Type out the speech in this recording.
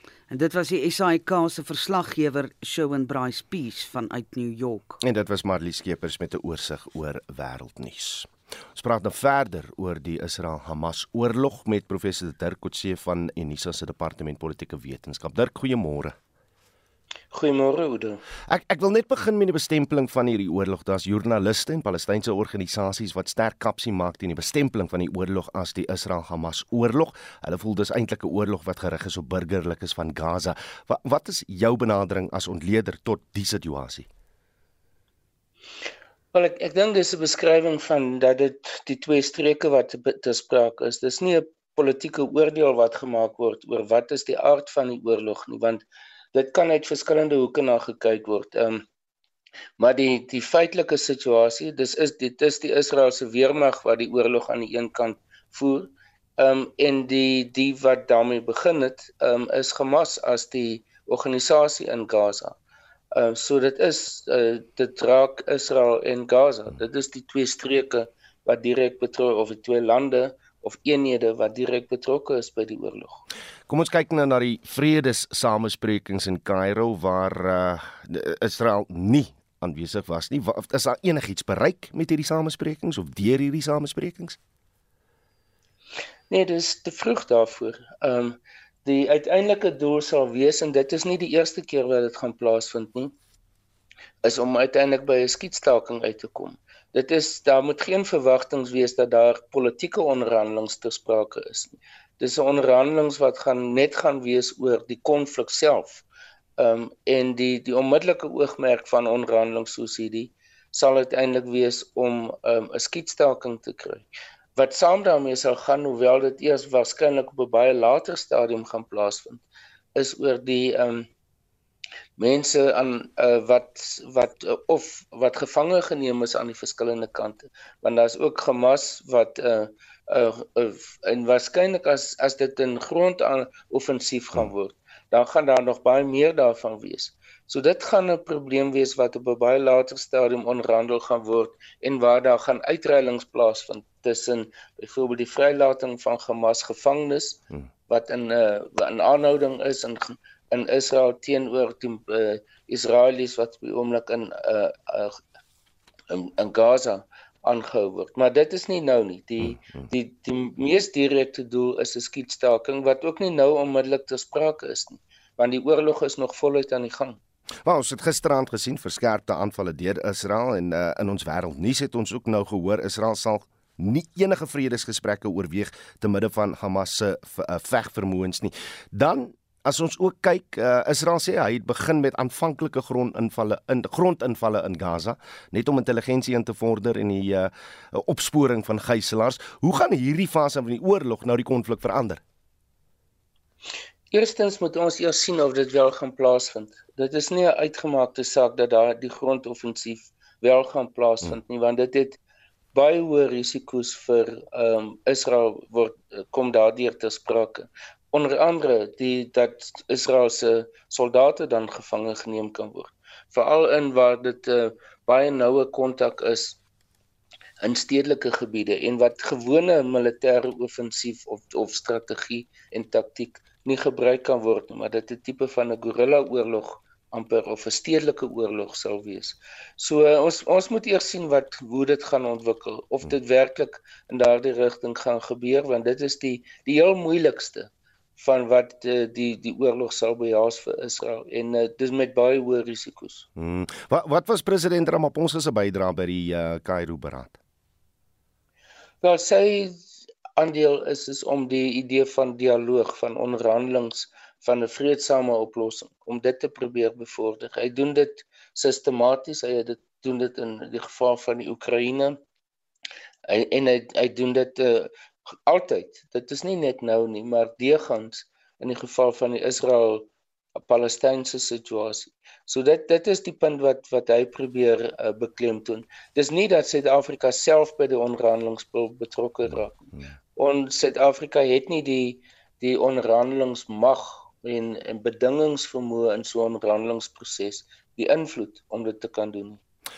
En dit was die SAK se verslaggewer Shaun Bryce Peace vanuit New York. En dit was Marlie Skeepers met 'n oorsig oor wêreldnuus. Ons praat nou verder oor die Israel-Hamas oorlog met professor Dirk Coetzee van Unisa se departement politieke wetenskap. Dirk, goeiemôre. Goeiemôre Oude. Ek ek wil net begin met die bestempling van hierdie oorlog. Daar's joernaliste en Palestynse organisasies wat sterk kapsie maak teen die bestempling van die oorlog as die Israel-Hamas oorlog. Hulle voel dis eintlik 'n oorlog wat gerig is op burgerlikes van Gaza. Wat wat is jou benadering as ontleder tot die situasie? Wel ek ek dink dis 'n beskrywing van dat dit die twee streke wat te sprake is. Dis nie 'n politieke oordeel wat gemaak word oor wat is die aard van die oorlog nie, want dit kan uit verskillende hoeke na gekyk word. Ehm um, maar die die feitelike situasie, dis is dit is die Israeliese weermag wat die oorlog aan die een kant voer. Ehm um, en die die wat daarmee begin het, ehm um, is Hamas as die organisasie in Gaza. Ehm uh, so dit is uh, dit raak Israel en Gaza. Dit is die twee streke wat direk betrokke of die twee lande of eenhede wat direk betrokke is by die oorlog. Kom ons kyk nou na die vredessamesprekings in Kaïro waar uh, Israel nie aanwesig was nie. Is daar enigiets bereik met hierdie samesprekings of deur hierdie samesprekings? Nee, dis te vroeg daarvoor. Ehm um, die uiteindelike doel sal wees en dit is nie die eerste keer wat dit gaan plaasvind nie is om uiteindelik by 'n skietstaking uit te kom. Dit is daar moet geen verwagtinge wees dat daar politieke onderhandelinge ter sprake is nie. Dis 'n onderhandelinge wat gaan net gaan wees oor die konflik self. Ehm um, en die die onmiddellike oogmerk van onderhandelinge soos hierdie sal uiteindelik wees om ehm um, 'n skietstaking te kry wat saam daarmee sal gaan hoewel dit eers waarskynlik op 'n baie later stadium gaan plaasvind is oor die ehm um, mense aan uh, wat wat uh, of wat gevange geneem is aan die verskillende kante want daar's ook Hamas wat uh, uh, uh en waarskynlik as as dit 'n grond aan offensief gaan word dan gaan daar nog baie meer daarvan wees So dit gaan 'n probleem wees wat op 'n baie later stadium onderhandel gaan word en waar daar gaan uitreilings plaasvind tussen byvoorbeeld die vrylating van Hamas gevangenes hmm. wat in 'n uh, in aanhouding is in in Israel teenoor die uh, Israelies wat by oomblik in uh, uh in, in Gaza aangehou word. Maar dit is nie nou nie. Die die die mees direkte doel is 'n skietstaking wat ook nie nou onmiddellik ter sprake is nie, want die oorlog is nog voluit aan die gang. Maar ons het gisteraand gesien verskerpte aanvalle deur Israel en uh, in ons wêreldnuus het ons ook nou gehoor Israel sal nie enige vredesgesprekke oorweeg te midde van Hamas se uh, vegvermoëns nie. Dan as ons ook kyk, uh, Israel sê hy het begin met aanvanklike grondinvalle in grondinvalle in Gaza net om intelligensie in te vorder en die uh, opsporing van gijslaers. Hoe gaan hierdie fase van die oorlog nou die konflik verander? Eerstens moet ons eers sien of dit wel gaan plaasvind. Dit is nie 'n uitgemaakte saak dat daar die grondoffensief wel gaan plaasvind nie, want dit het baie hoë risiko's vir ehm um, Israel word kom daardeur te sprake. Onder andere die dat Israel se soldate dan gevange geneem kan word. Veral in waar dit 'n uh, baie noue kontak is in stedelike gebiede en wat gewone militêre offensief of of strategie en taktik nie gebruik kan word nie, maar dit 'n tipe van 'n gorilla oorlog amper of 'n stedelike oorlog sal wees. So uh, ons ons moet eers sien wat hoe dit gaan ontwikkel of dit werklik in daardie rigting gaan gebeur want dit is die die heel moeilikste van wat uh, die die oorlog sal behaas vir Israel en uh, dis met baie hoë risiko's. Hmm. Wat wat was president Ramaphosa se bydrae by die uh, Kairo beraad? Wel sy aandeel is is om die idee van dialoog van onderhandelings van 'n vredesame oplossing om dit te probeer bevorder. Hy doen dit sistematies, hy dit doen dit in die geval van die Oekraïne. Hy, en hy hy doen dit uh, altyd. Dit is nie net nou nie, maar deegans in die geval van die Israel Palestynse situasie. So dit dit is die punt wat wat hy probeer uh, beklemtoon. Dis nie dat Suid-Afrika self by die onderhandelings betrokke raak nie. Ons Suid-Afrika het nie die die onderhandelingsmag en en bedingingsvermoë in so 'n onderhandelingsproses, die invloed om dit te kan doen nie.